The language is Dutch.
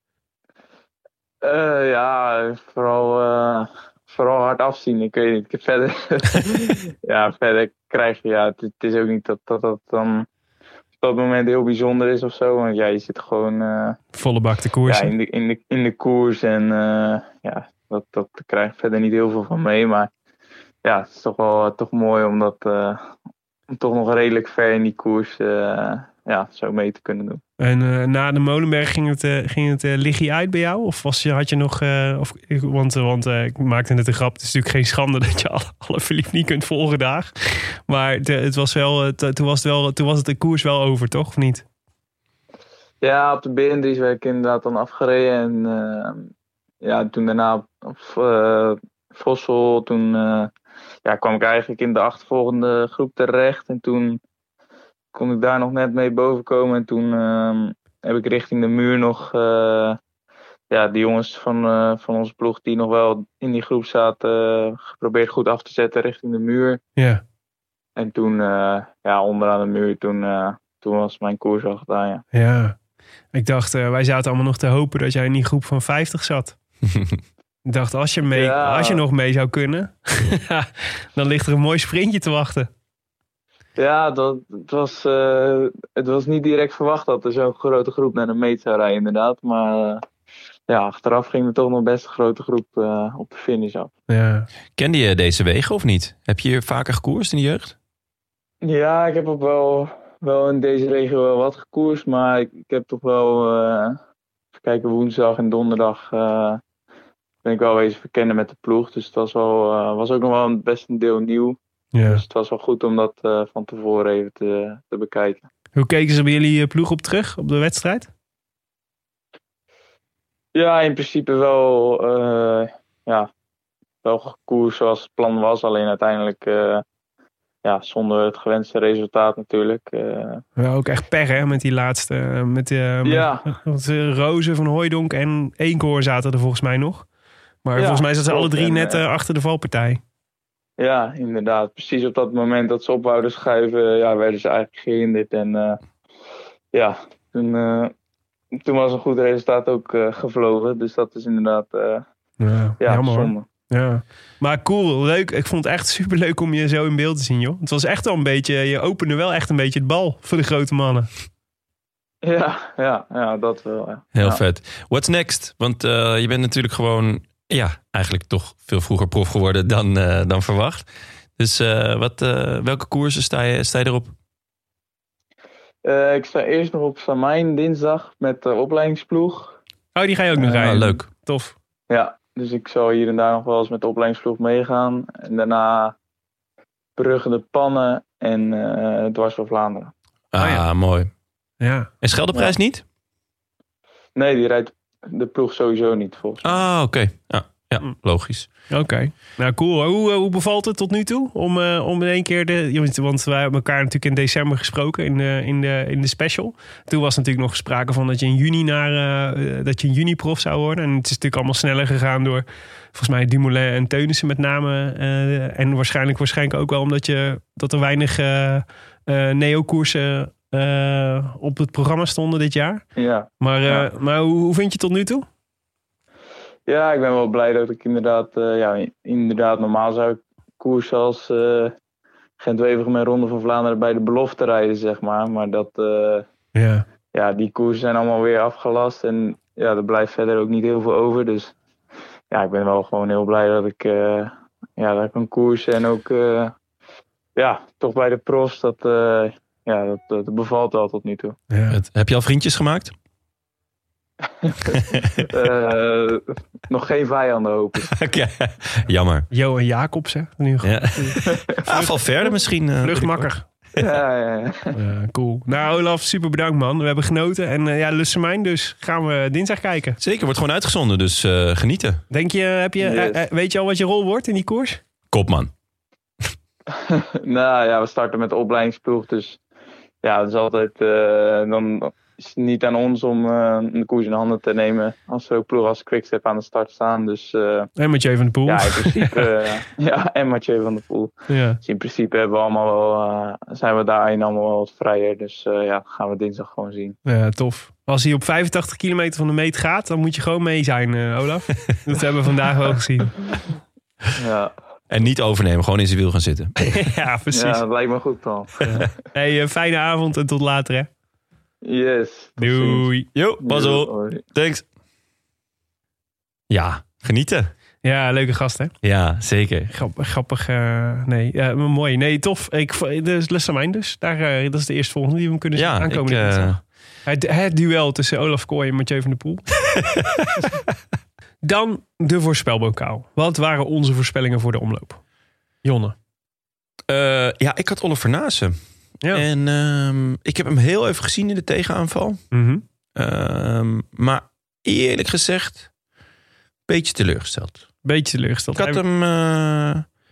Eh, ja, vooral, eh, vooral hard afzien. Ik weet niet. Ik heb verder, ja, verder krijg je. Ja, het, het is ook niet dat dat, dat dan op dat moment heel bijzonder is of zo. Want ja, je zit gewoon. eh, Volle bak te koersen. Ja, in de, in de, in de koers. En eh, ja, dat, dat krijg ik verder niet heel veel van mee. Maar ja, het is toch wel eh, toch mooi om dat eh, om toch nog redelijk ver in die koers eh, ja, zo mee te kunnen doen. En eh, na de Molenberg ging het, eh, ging het eh, liggie uit bij jou? Of was je, had je nog... eh, of, ik- want eh, want eh, ik maakte net een grap. Het is natuurlijk geen schande dat je alle, alle verliep niet kunt volgen daar. Maar de- het was wel, eh, t- toen, was het wel, toen was het de koers wel over, toch? Of niet? Ja, op de Berendries werd ik inderdaad dan afgereden. En eh, ja, toen daarna op, op eh, Vossel, toen eh, ja, kwam ik eigenlijk in de achtervolgende groep terecht. En toen kon ik daar nog net mee bovenkomen. En toen ehm, heb ik richting de muur nog eh, ja, de jongens van, eh, van onze ploeg die nog wel in die groep zaten, eh, geprobeerd goed af te zetten richting de muur. Ja. En toen, eh, ja, onderaan de muur, toen, eh, toen was mijn koers al gedaan, ja. Ja. Ik dacht, eh, wij zaten allemaal nog te hopen dat jij in die groep van 50 zat. Ik dacht, als je, mee, Ja. als je nog mee zou kunnen, dan ligt er een mooi sprintje te wachten. Ja, dat, het, was, eh, het was niet direct verwacht dat er zo'n grote groep naar de meet zou rijden, inderdaad. Maar eh, ja, achteraf ging er toch nog best een grote groep eh, op de finish af. Ja. Kende je deze wegen of niet? Heb je hier vaker gekoerst in de jeugd? Ja, ik heb ook wel, wel in deze regio wel wat gekoerst. Maar ik, ik heb toch wel, eh, even kijken, woensdag en donderdag eh, ben ik wel wezen verkennen met de ploeg. Dus het was, wel, eh, was ook nog wel een- best een deel nieuw. ja. Dus het was wel goed om dat eh, van tevoren even te, te bekijken. Hoe keken ze bij jullie eh, ploeg op terug, op de wedstrijd? Ja, in principe wel, eh, ja, wel gekoers zoals het plan was. Alleen uiteindelijk eh, ja, zonder het gewenste resultaat natuurlijk. eh. Ja, ook echt per, hè, met die laatste. eh, Met, eh, met- ja, want, eh, Rozen van Hooidonk en Eenkoor zaten er volgens mij nog. Maar Ja, volgens mij zaten ze alle klopt. drie En, net eh, eh, achter de valpartij. ja, inderdaad. Precies op dat moment dat ze op wouden schuiven, ja, werden ze eigenlijk gehinderd. En eh, ja, toen, eh, toen was een goed resultaat ook eh, gevlogen. Dus dat is inderdaad eh, Ja, ja, jammer. hoor. zonde. Ja. Maar cool, leuk. Ik vond het echt super leuk om je zo in beeld te zien, joh. Het was echt wel een beetje, je opende wel echt een beetje het bal voor de grote mannen. Ja, ja, ja, dat wel. Ja. Heel Ja. vet. What's next? Want eh, je bent natuurlijk gewoon, ja, eigenlijk toch veel vroeger prof geworden dan, eh, dan verwacht. Dus eh, wat, eh, welke koersen sta je, sta je erop? Eh, ik sta eerst nog op Samijn dinsdag met de opleidingsploeg. Oh, die ga je ook nog Ja, Ah, rijden. leuk. Tof. Ja, dus ik zal hier en daar nog wel eens met de opleidingsploeg meegaan. En daarna Brugge de Pannen en eh Dwars door Vlaanderen. Ah, Ah, ja. mooi. Ja. En Scheldeprijs niet? Nee, die rijdt de ploeg sowieso niet volgens mij. Ah, oké. Ja. Ja, logisch. Oké. Nou, cool. Hoe, eh, hoe bevalt het tot nu toe? Om, eh, om in één keer de. ja, want- Want wij hebben elkaar natuurlijk in december gesproken in de, in de, in de special. Toen was natuurlijk nog sprake van dat je in juni naar eh, eh, dat je een juni prof zou worden. En het is natuurlijk allemaal sneller gegaan door volgens mij Dumoulin en Teunissen met name. eh, en waarschijnlijk waarschijnlijk ook wel omdat je dat er weinig eh eh, neokoersen eh, op het programma stonden dit jaar. Ja. Maar, eh, Ja. maar hoe, hoe vind je het tot nu toe? ja, ik ben wel blij dat ik inderdaad, eh, ja, inderdaad normaal zou ik koersen als eh gent wevergem Ronde van Vlaanderen bij de belofte rijden, zeg maar. Maar dat, eh, Ja. ja, die koersen zijn allemaal weer afgelast. En ja, er blijft verder ook niet heel veel over. Dus ja, ik ben wel gewoon heel blij dat ik, eh, ja, dat ik kan koersen. En ook eh, ja, toch bij de profs, dat, eh, ja, dat, dat bevalt wel tot nu toe. Het, heb je al vriendjes gemaakt? Eh, nog geen vijanden hoop ik. Oké. Jammer. Jo en Jacobsen. Nu Ja. Ah, van verder misschien. eh, Vluchtmakker. Ja, ja, ja. Eh, cool. Nou, Olaf, super bedankt, man. We hebben genoten. En eh ja, Lussemijn, dus gaan we dinsdag kijken. Zeker, wordt gewoon uitgezonden, dus eh, genieten. Denk je, heb je, eh, Yes. eh, weet je al wat je rol wordt in die koers? Kopman. Nou ja, we starten met de opleidingsploeg. Dus ja, het is altijd. eh, dan is het niet aan ons om eh, de koers in handen te nemen. Als zo'n ploeg als Quickstep aan de start staan. Dus eh, En Mathieu van de Poel. ja, in principe. eh, ja, en Mathieu van der Poel. Ja. Dus in principe hebben we allemaal wel, eh, zijn we daarin allemaal wel wat vrijer. Dus eh, ja, gaan we dinsdag gewoon zien. Ja, tof. Als hij op 85 kilometer van de meet gaat, dan moet je gewoon mee zijn, eh, Olaf. Dat hebben we vandaag wel gezien. Ja, En niet overnemen, gewoon in zijn wiel gaan zitten. ja, precies. ja dat lijkt me goed dan. Hey, eh, fijne avond en tot later, hè. Yes. tot ziens. Doei. Jo, pas op. Doei. Thanks. Ja, genieten. Ja, leuke gast, hè. Ja, zeker. Grap- grappig. eh, nee, eh, maar mooi. Nee, tof. Ik, v- dus Lussemijn dus. Daar, eh, dat is de eerste volgende die we hem kunnen zien Ja, ik, aankomen. eh, Het, het duel tussen Olaf Kooi en Mathieu van der Poel. Dan de voorspelbokaal. Wat waren onze voorspellingen voor de omloop? Jonne. eh, ja, ik had Oliver Naassen. Ja. En ehm, ik heb hem heel even gezien in de tegenaanval. Ehm, maar eerlijk gezegd, een beetje teleurgesteld. Beetje teleurgesteld. Ik had Hij, hem... eh,